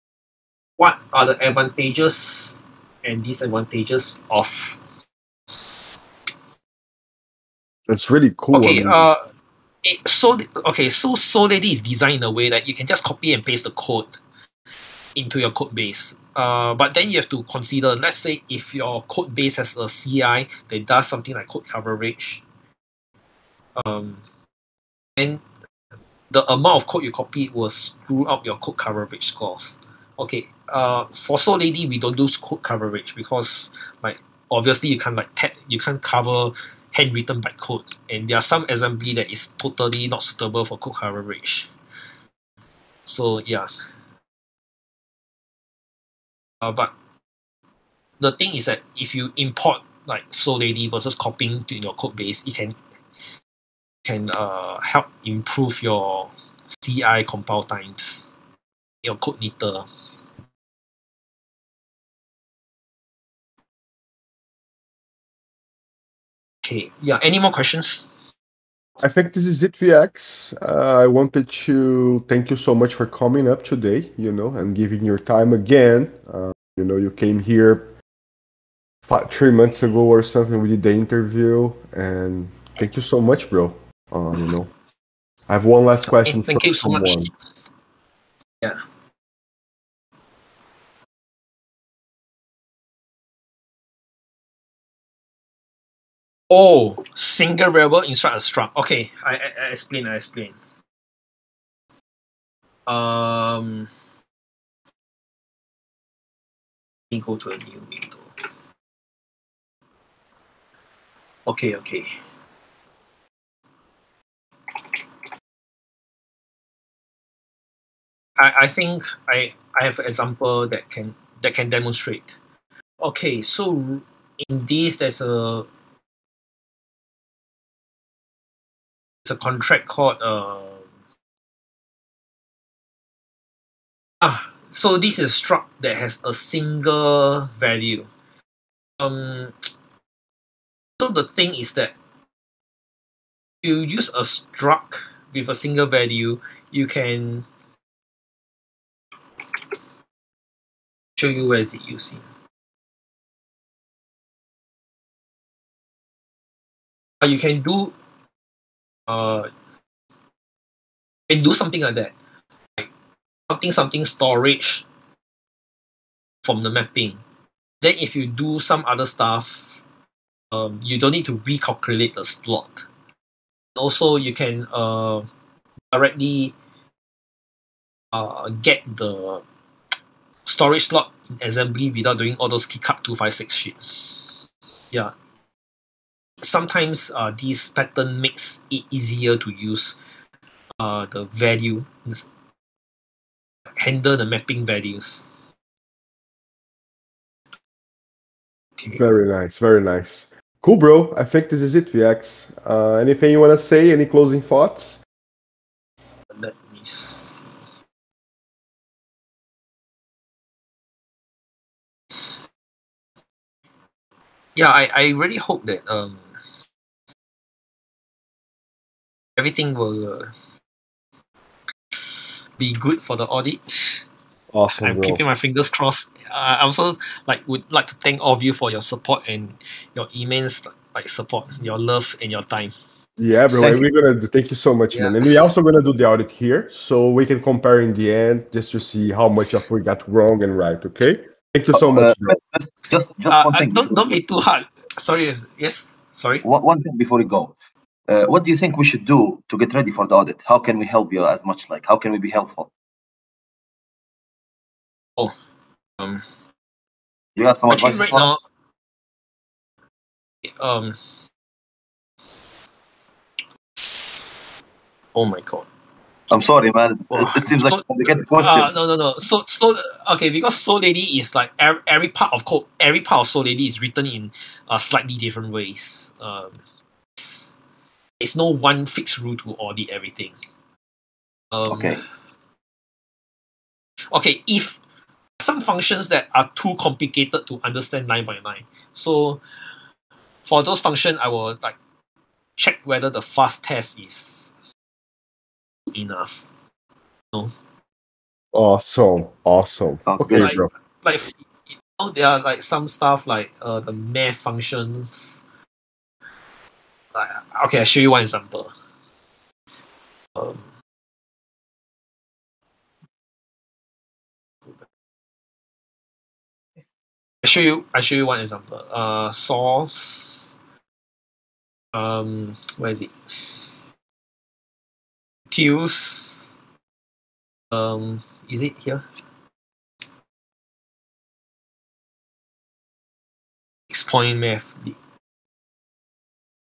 What are the advantages and disadvantages of That's really cool. I okay, mean, uh it, so okay, so Solady is designed in a way that you can just copy and paste the code into your code base. Uh, but then you have to consider, let's say if your code base has a CI that does something like code coverage, um, and the amount of code you copy will screw up your code coverage scores. Okay, uh, for Solady we don't do code coverage because like obviously you can't like tap, you can't cover handwritten bytecode and there are some assembly that is totally not suitable for code coverage. So yeah. Uh, but the thing is that if you import like Solady versus copying to your code base, it can can uh, help improve your CI compile times, your code neater. Okay, yeah, any more questions? I think this is it, VX. Uh, I wanted to thank you so much for coming up today, you know, and giving your time again. Uh, you know, you came here five, three months ago or something. We did the interview, and thank you so much, bro. Uh, you know, I have one last question. thank for you so much. someone. Yeah. Oh, single variable instruct a struct. Okay, I, I, I explain. I explain. Um, let me go to a new window. Okay, okay. I, I think I, I have an example that can that can demonstrate. Okay, so in this there's a it's a contract called uh, ah so this is struct that has a single value. Um so the thing is that you use a struct with a single value, you can show you where is it using. You can do uh can do something like that. Like something something storage from the mapping. Then if you do some other stuff, um, you don't need to recalculate the slot. Also, you can uh, directly uh, get the storage slot in assembly without doing all those keccak 256 shit. Yeah. Sometimes uh, this pattern makes it easier to use uh, the value, handle the mapping values. Okay. Very nice, very nice. Cool, bro. I think this is it, VX. Uh, anything you want to say? Any closing thoughts? Let me see. Yeah, I, I really hope that um everything will be good for the audit. Awesome, I'm bro. keeping my fingers crossed. I also like would like to thank all of you for your support and your immense like support, your love and your time. Yeah, bro. Thank we're gonna do, thank you so much, Yeah. man. And we're also gonna do the audit here, so we can compare in the end, just to see how much of we got wrong and right. Okay. Thank you so Uh, much, bro. just just, just Uh, one uh, thing. don't don't be too hard. Sorry. Yes. Sorry. one, one thing before we go. Uh, what do you think we should do to get ready for the audit? How can we help you as much? Like, how can we be helpful? Um. Do you have some advice? right now, um, oh my god. I'm sorry, man. Oh, It, it seems like a complicated question. Uh, no, no, no. So, so okay, because Solady is like every, every part of code, every part of Solady is written in uh, slightly different ways. Um, it's no one fixed rule to audit everything. Um, okay. okay, if some functions that are too complicated to understand line by line. So for those functions, I will like check whether the fuzz test is good enough. Awesome, awesome. Sounds okay, good. bro. Like you know, there are like some stuff like uh, the math functions. Like, okay, I'll show you one example. Um, I show you. I show you one example. Uh, source. Um, where is it? Queues. Um, is it here? Explain math.